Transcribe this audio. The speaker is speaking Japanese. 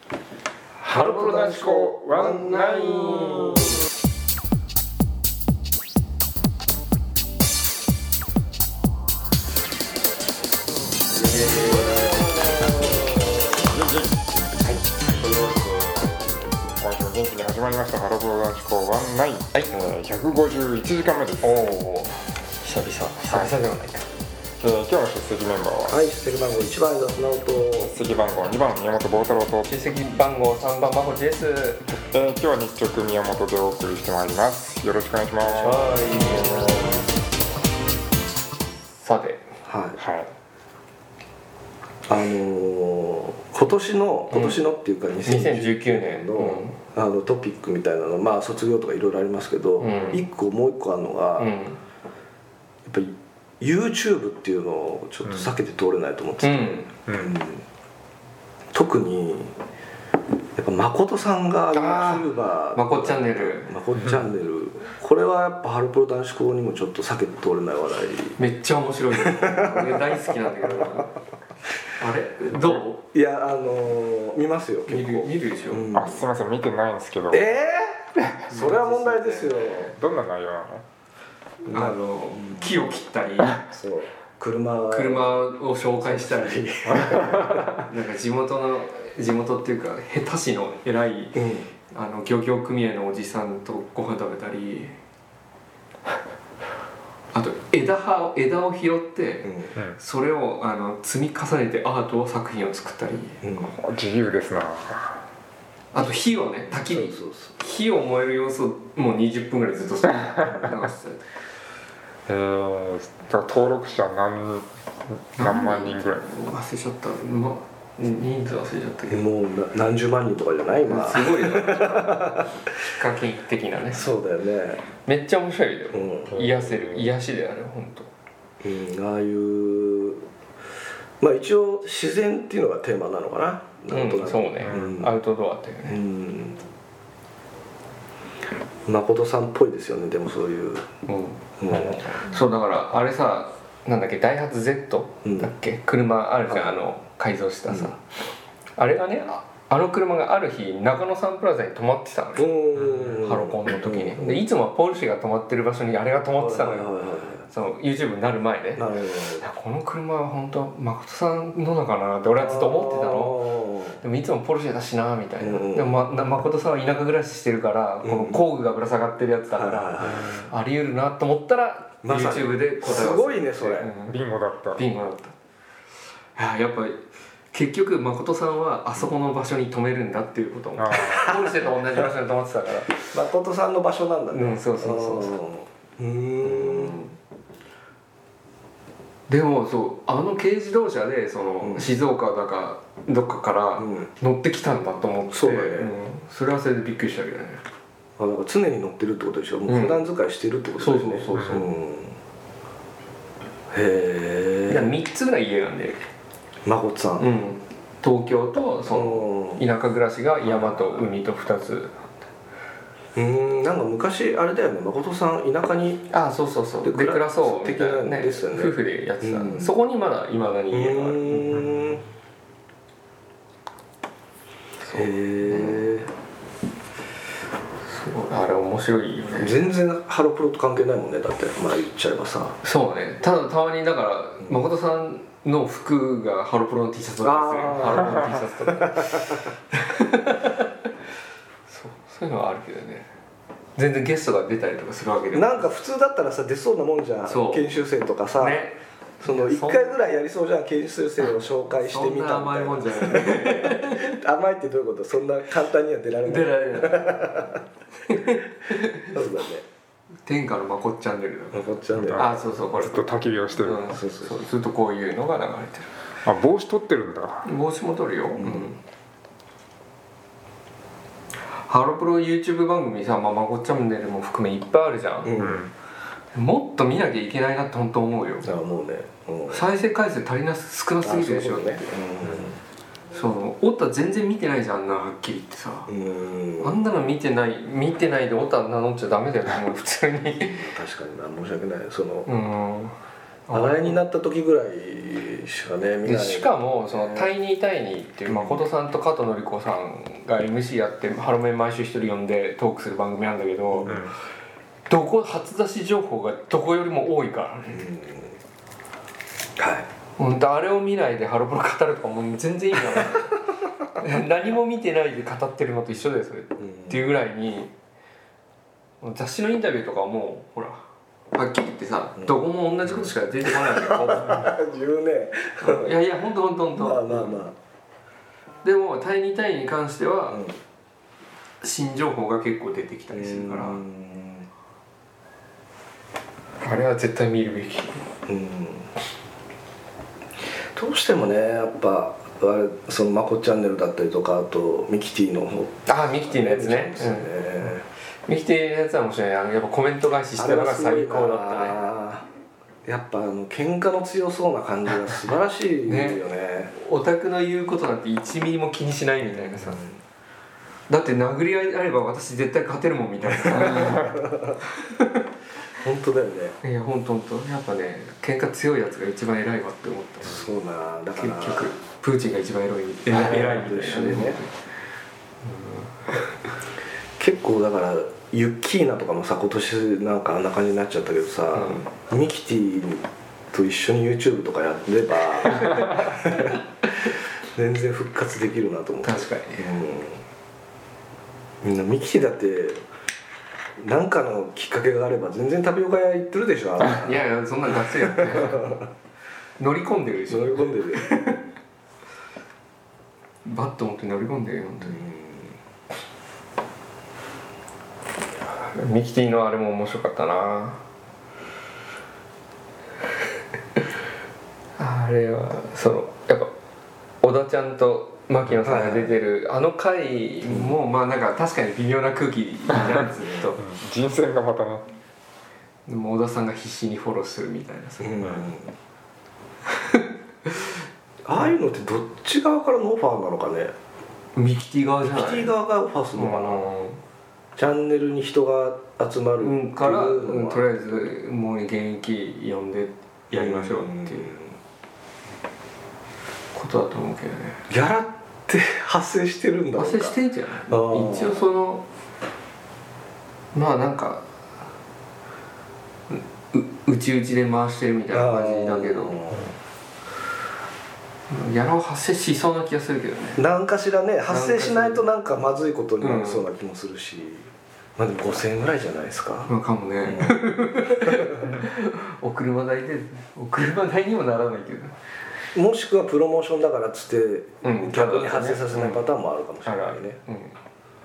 ハロプロ男子校ワンナイン今週も元気に始まりましたハロプロ男子校ワンナインはい、えー151時間目です、おえーお久々久々ではないか今日の出席メンバーははい、出席番号1番が船尾と出席番号2番宮本坊太郎と、出席番号三番まほちですえー、今日は日直宮本でお送りしてまいりますよろしくお願いしますはいさてはいはいあのー今年の今年のっていうか2019 2019年年の,、あのトピックみたいなのまあ卒業とかいろいろありますけど、うん一個もう一個あるのが、うんうやっんぱり YouTube っていうのをちょっと避けて通れないと思ってうて、んうん特にやっぱ誠さんがあー YouTuber まこっチャンネルまこっチャンネル、これはやっぱハロプロ男子校にもちょっと避けて通れない話題めっちゃ面白いよ俺大好きなんだけど あれどいやあのー見ますよう見結る構見るでしょ、うんあすいません見てないんですけどええそれは問題ですよどんな内容なのあの木を切ったりそう車車を紹介したりなんか地元の地元っていうか下手市の偉いうんあの漁業組合のおじさんとご飯食べたり あと枝葉を枝を拾ってそれをあの積み重ねてアート作品を作ったりうんうんうん自由ですなあと火をね焚きそう火そうそ火を燃える様子をもう20分ぐらいずっと流してえー、だから登録者何た何万人ぐらい忘れちゃった、ま、人数忘れちゃったけうどもうな何十万人とかじゃない今すごいなヒカキン的なねそうだよねめっちゃ面白いようん、癒せる癒しである本当。うん、ああいうまあ一応自然っていうのがテーマなのかななんとう、なんくそうね、うんアウトドアっていううね、ん誠さんっぽいですよねでもそういううん、もそうだからあれさなんだっけダイハツ Z だっけ、車あるじゃんあの改造したさ、うんあれがねああの車がある日中野サンプラザに止まってたのうよ、うんハロコンの時に、うんでいつもはポルシェが止まってる場所にあれが止まってたのよ、はいはいはいはその YouTube になる前ね、いなるほどいやこの車は本当誠さんののかなって俺はずっと思ってたののでもいつもポルシェだしなみたいな、うんでも、ま、な誠さんは田舎暮らししてるから、この工具がぶら下がってるやつだから、あり得るなと思ったら、まさに YouTube で答えをすごいねそれうんビンゴだったビンゴだったいややっぱり結局誠さんはあそこの場所に止めるんだっていうこともあポルシェと同じ場所に止まってたから誠さんの場所なんだね、うんそうそうそうそううーんでもそうあの軽自動車でその、うん静岡だかどっかからうん乗ってきたんだと思って、そうだねんそれはそれでびっくりしたけどねあだから常に乗ってるってことでしょもう普段使いしてるってことそうですそうねそうそう、うんいやへえ3つぐらい家なんで、誠さんうん、東京とそのう田舎暮らしが山と海と2つんうんなんか昔あれだよね誠さん田舎にあそうそうそうでで暮らそうみたい的ななねですよね夫婦でやってた、うんそこにまだいまだにう家があるーんへえすごいあれ面白いよね全然ハロプロと関係ないもんねだってまあ言っちゃえばさそうねただたまにだから誠さんの服がハロプロの T シャツだったりするあーハロプロの T シャツとか そうそういうのはあるけどね全然ゲストが出たりとかするわけでもなんか普通だったらさ出そうなもんじゃんそう研修生とかさ、ねその1そん回ぐらいやりそうじゃん研修生を紹介してそみたみんなたい甘いなもんじゃない甘いってどういうことそんな簡単には出られない出られないそうだね天下のまこっチャンネルだか残っちゃうんだよらあそうそうこれずっと焚き火をしてる、うそん、そううそうそずっとこういうのが流れてあ帽子取ってるんだる帽子も取るよ、うんハロプロ YouTube 番組さ「まあまごっちゃんねる」も含めいっぱいあるじゃん、うん、もっと見なきゃいけないなって本当思うよあもうね、うん、再生回数足りなす少なすぎるでしょあそういうことね、そそのオタ全然見てないじゃんあんなはっきり言ってさうんあんなの見てない見てないでオタ名乗っちゃダメだよもう普通に確かにな申し訳ないその うん話題になった時ぐらいしかね見でないしかもその「タイニータイニー」っていう誠さんと加藤紀子さんが MC やってハロメン毎週一人呼んでトークする番組なんだけど、うんどこ初出し情報がどこよりも多いからねはい本当あれを見ないでハロプロ語るとかもう全然意味わかんない何も見てないで語ってるのと一緒だよそれっていうぐらいに雑誌のインタビューとかはもうほらはっきり言ってさ、うんどこも同じことしか出てこないの よ自分ねいやいやほんとほんとほんと、まあまあまでも「対2対」に関してあはうん新情報が結構出てきたりするから、うんあれは絶対見るべきうんどうしてもねやっぱあれそのまこっちゃんねるだったりとかあとミキティの方ああミキティのやつねですよね、うんミキティのやつは面白いねあのやっぱコメント返ししたのが最高だったねたねやっぱあの喧嘩の強そうな感じが素晴らしいよねオタクの言うことなんて1ミリも気にしないみたいなさ、だって殴り合いあれば私絶対勝てるもんみたいな本当だよね いやほんとほんとやっぱね喧嘩強いやつが一番偉いわって思ったそうなだか結ら局プーチンが一番偉いあ偉い偉いみたいな一緒でね結構だからユッキーナとかもさ今年なんかあんな感じになっちゃったけどさ、ミキティと一緒に YouTube とかやれ ば全然復活できるなと思って確かにねうん、みんなミキティだってなんかのきっかけがあれば全然タピオカ屋行ってるでしょいやいやそんなガッツリや ってない乗り込んでるでし乗ょり込んでるよバット持って乗り込んでるよ本当にミキティのあれも面白かったなあれはそのやっぱ小田ちゃんと牧野さんが出てる、あの回もまあなんか確かに微妙な空気じゃんずっと人選がまたなでも小田さんが必死にフォローするみたいなさうんああいうのってどっち側からのオファーなのかねミキティ側じゃなミいキティ側がオファーするのかな、うんチャンネルに人が集まるっていううんから、うんのとりはあえずもう現役呼んでやりましょうっていうことだと思うけどねギャラって発生してるんだろうか発生してんじゃない一ー応そのまあなんかうううちうちで回してるみたいな感じだけどやらを発生しそうな気がするけどね何かしらね発生しないとなんかまずいことになりそうな気もするし、まあでも5000円ぐらいじゃないですか、まあかもね、お車代でお車代にもならないけどもしくはプロモーションだからっつって、うん逆に発生させないパターンもあるかもしれないね、うんど